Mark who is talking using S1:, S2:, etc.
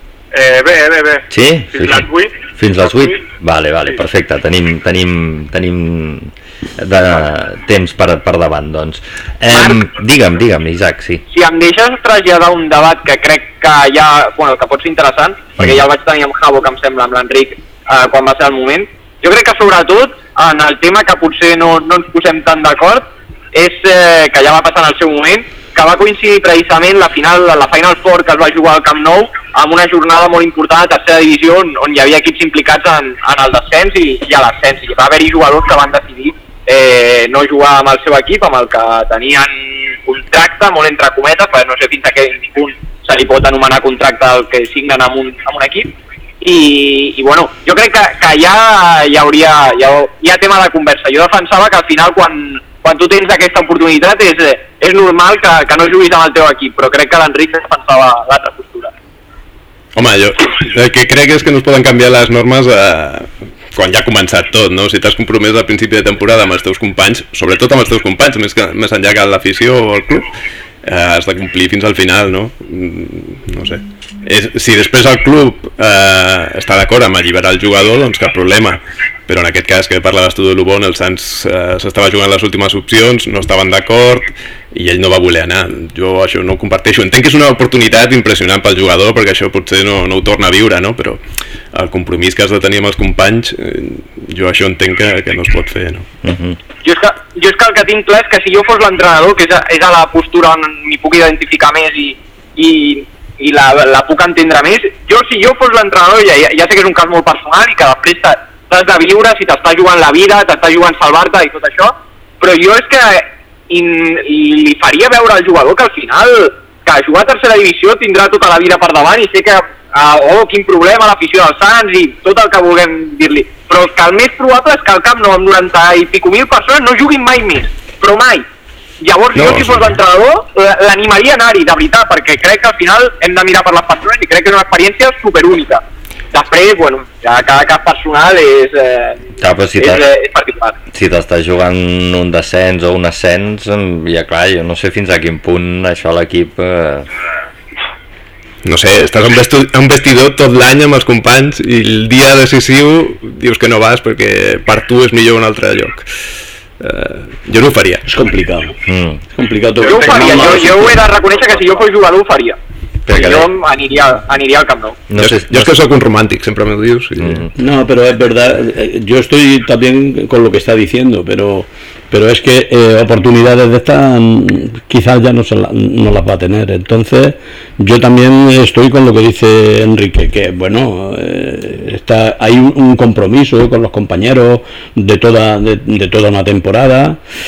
S1: Eh, bé, bé, bé.
S2: Sí?
S1: Fins
S2: Sí,
S1: les
S2: sí.
S1: 8.
S2: Fins les 8?
S1: vuit.
S2: Vale, vale,
S1: Sí.
S2: perfecte. Tenim, tenim, tenim de temps per, per davant, doncs. Eh, digue'm, digue'm, Isaac, sí.
S3: Si em deixes traslladar un debat que crec que ja, bueno, que pot ser interessant, perquè
S2: Mm.
S3: ja el vaig tenir amb Javo, que em sembla, amb l'Enric, eh, quan va ser el moment, jo crec que sobretot en el tema que potser no, no ens posem tan d'acord és eh, que ja va passar en el seu moment, que va coincidir precisament la final, la Final Four que es va jugar al Camp Nou amb una jornada molt important de tercera divisió on, on hi havia equips implicats en, en el descens i, i a l'ascens. I va haver-hi jugadors que van decidir eh, no jugar amb el seu equip, amb el que tenien contracte, molt entre cometes, perquè no sé fins a quin punt se li pot anomenar contracte el que signen amb un, amb un equip, i, i bueno, jo crec que, que ja hi hauria ha, hi ha tema de conversa. Jo defensava que al final quan, quan tu tens aquesta oportunitat és, eh, és normal que, que no juguis amb el teu equip, però crec que l'Enric defensava l'altra postura.
S4: Home, jo el que crec és que no es poden canviar les normes eh, quan ja ha començat tot, no? Si t'has compromès al principi de temporada amb els teus companys, sobretot amb els teus companys, més, que, més enllà que l'afició o el club, eh, has de complir fins al final, no? Mm, No sé. És, si després el club eh, està d'acord amb alliberar el jugador, doncs cap problema. Però en aquest cas que parlaves tu de Lubon, el Sants eh, s'estava jugant les últimes opcions, no estaven d'acord i ell no va voler anar. Jo això no ho comparteixo. Entenc que és una oportunitat impressionant pel jugador perquè això potser no, no ho torna a viure, no? però el compromís que has de tenir amb els companys, eh, jo això entenc que, que no es pot fer. No?
S2: Uh -huh.
S3: Jo és, que, jo és que el que tinc clar és que si jo fos l'entrenador, que és a, és a la postura on m'hi puc identificar més i, i, i la, la puc entendre més, jo si jo fos l'entrenador, ja, ja sé que és un cas molt personal i que després t'has de viure si t'està jugant la vida, t'està jugant salvar-te i tot això, però jo és que in, li faria veure al jugador que al final que jugar a tercera divisió tindrà tota la vida per davant i sé que uh, oh, quin problema l'afició dels Sants i tot el que vulguem dir-li. Però que el més probable és que al Camp Nou amb 90 i pico mil persones no juguin mai més. Però mai. Llavors
S4: No,
S3: jo si fos l'entrenador l'animaria a anar-hi de veritat perquè crec que al final hem de mirar per les persones i crec que és una experiència superúnica després, bueno, ja cada cas personal és, eh,
S2: Clar, però si
S3: és, eh, és particular
S2: Si t'estàs jugant un descens o un ascens, ja clar, jo no sé fins a quin punt això l'equip... Eh...
S4: no sé, estàs un, vestu, un vestidor tot l'any amb els companys i el dia decisiu dius que no vas perquè per tu és millor un altre lloc. Uh, jo no ho faria.
S5: Es complicado.
S2: Mm.
S5: Es complicado todo.
S3: jo ho faria, jo, jo ho he de reconèixer que si jo fos jugador ho faria
S2: Perquè
S3: jo
S2: de-
S3: aniria, aniria al Camp Nou
S2: No
S4: jo,
S2: sé,
S4: jo és que sóc un romàntic, sempre m'ho dius. I...
S2: Mm.
S5: No, pero es verdad, eh, yo estoy también con lo que está diciendo, pero pero es que eh, oportunidades de estas mm, quizás ya no, se la- no las va a tener. Entonces, yo también estoy con lo que dice Enrique, que bueno, eh, está hay un, un compromiso con los compañeros de toda de, de toda una temporada,